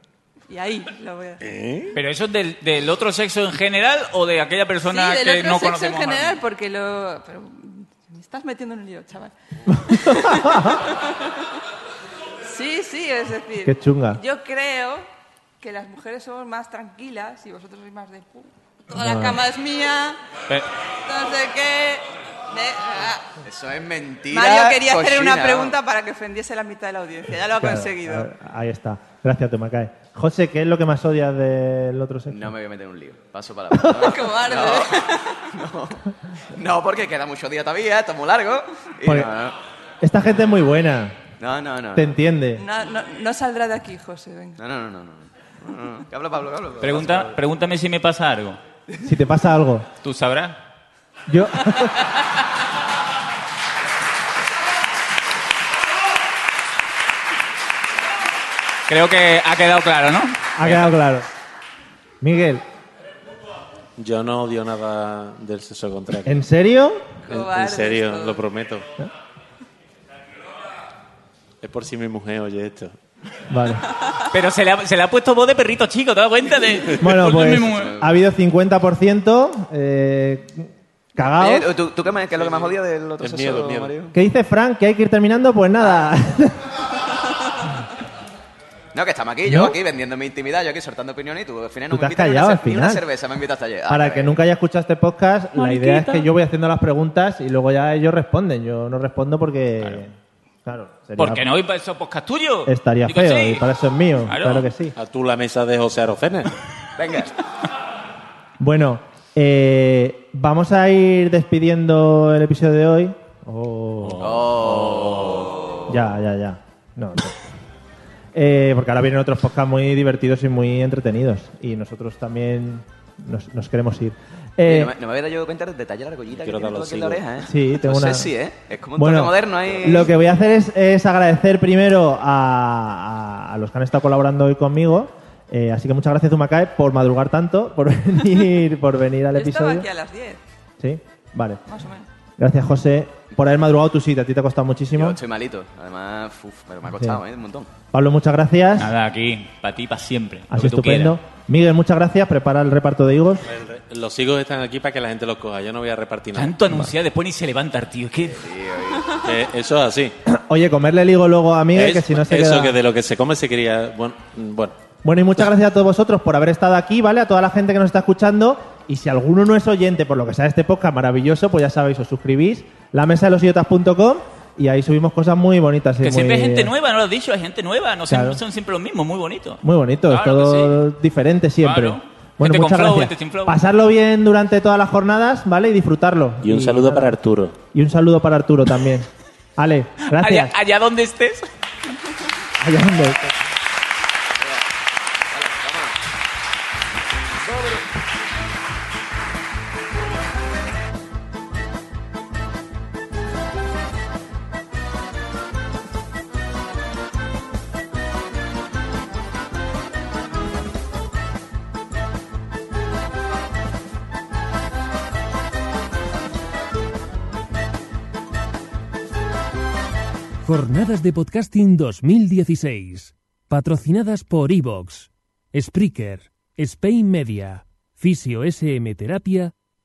Y ahí lo voy a decir. ¿Pero eso es del, del otro sexo en general o de aquella Sí, persona del que otro no sexo en conocemos más? general, porque lo... pero, mm, me estás metiendo en un lío, chaval. sí, sí, es decir... Qué chunga. Yo creo que las mujeres somos más tranquilas y vosotros sois más de... "Uh, Toda la cama es mía, Pe- no sé qué... me- ah". Eso es mentira. Mario quería hacer cochina, una pregunta vamos. para que ofendiese la mitad de la audiencia. Ya lo ha Claro, a conseguido. ver, Ahí está. Gracias, Dumakae. José, ¿qué es lo que más odias del otro sexo? No me voy a meter en un lío. Paso para la Cobarde. No, no, porque queda mucho día todavía, está muy largo. Y Porque no, Esta gente es muy buena. no, no, no, no. Te entiende. No, no, no saldrá de aquí, José, venga. No, no, no, no, no. no, no. ¿Qué habla Pablo? ¿Qué habla Pablo? Pregunta, pregúntame si me pasa algo. Si te pasa algo. ¿Tú sabrás? Yo. Creo que ha quedado claro, ¿no? ha quedado claro. Miguel, Yo no odio nada del sexo contrario. ¿en serio? En- En, Cobardes serio, todos. lo prometo. ¿Eh? Es por si mi mujer oye esto. Vale. Pero se le ha, se le ha puesto voz de perrito chico, ¿te das cuenta? De, Bueno, Por pues mi mujer. ha habido 50% eh, Eh, cagado. ¿Tú, tú qué, más- qué es lo que más odia del otro Es sexo, miedo, miedo. Mario? ¿Qué dice Frank? ¿Que hay que ir terminando? Pues Ah, nada. No, que estamos aquí, yo ¿No? aquí vendiendo mi intimidad, yo aquí soltando opiniones y tú al final no Tú te me has invitas ni una callado al cer- ni una final. cerveza, me invitas ayer. Ah, Para vale. que nunca haya escuchado este podcast, la idea es que yo voy haciendo las preguntas y luego ya ellos responden. Yo no respondo porque. Claro. sería- ¿Por qué no? ¿Y para esos podcast tuyos? Estaría Digo, feo sí. y para eso es mío. Claro, Claro. que sí. A tú la mesa de José Arocena. Venga. Bueno, eh, vamos a ir despidiendo el episodio de hoy. Oh. Oh. Ya, ya, ya. No, no. Eh, porque ahora vienen otros podcasts muy divertidos y muy entretenidos. Y nosotros también nos, nos queremos ir. Eh, Oye, no, me, no me había dado cuenta del detalle de la collita que Quiero tiene dar tú los aquí en la siglos. oreja, ¿eh? Sí, tengo no una- Sé si, ¿eh? Es como un Bueno, toque moderno ahí. Lo que voy a hacer es, es agradecer primero a, a- a los que han estado colaborando hoy conmigo. Eh, así que muchas gracias, Zumakae, por madrugar tanto, por venir, por venir al Yo estaba episodio. aquí a las 10, Sí, vale. más o menos. Gracias, José, por haber madrugado tu sitio. A ti te ha costado muchísimo. Yo estoy malito. Además, uf, pero me ha costado, Sí. ¿eh? Un montón. Pablo, muchas gracias. Nada, aquí, para ti, para siempre. lo Así que tú estupendo. quieras. Miguel, muchas gracias. Prepara el reparto de higos. El re- Los higos están aquí para que la gente los coja. Yo no voy a repartir nada. Tanto anunciar, después ni se levanta el tío. Es que Eh, eso es así. Oye, comerle el higo luego a Miguel, Es- que si no se eso queda... que de lo que se come se quería. Bueno, mm, bueno. Bueno, y muchas gracias a todos vosotros por haber estado aquí, ¿vale? A toda la gente que nos está escuchando. Y si alguno no es oyente, por lo que sea de este podcast maravilloso, pues ya sabéis, os suscribís, lamesadelosidiotas.com y ahí subimos cosas muy bonitas. y que muy- siempre hay gente nueva, no lo has dicho, hay gente nueva. No siempre- Claro. son siempre los mismos, muy bonitos. Muy bonito, es Claro que todo diferente siempre. Claro. Bueno, Gente con muchas flow, gracias. gente sin flow. Pasarlo bien durante todas las jornadas, ¿vale? Y disfrutarlo. Y un saludo para Arturo. Y un saludo para Arturo también. Ale, gracias. Allá, allá donde estés. Allá donde- Jornadas de Podcasting 2016. Patrocinadas por Evox, Spreaker, Spain Media, Fisio SM Terapia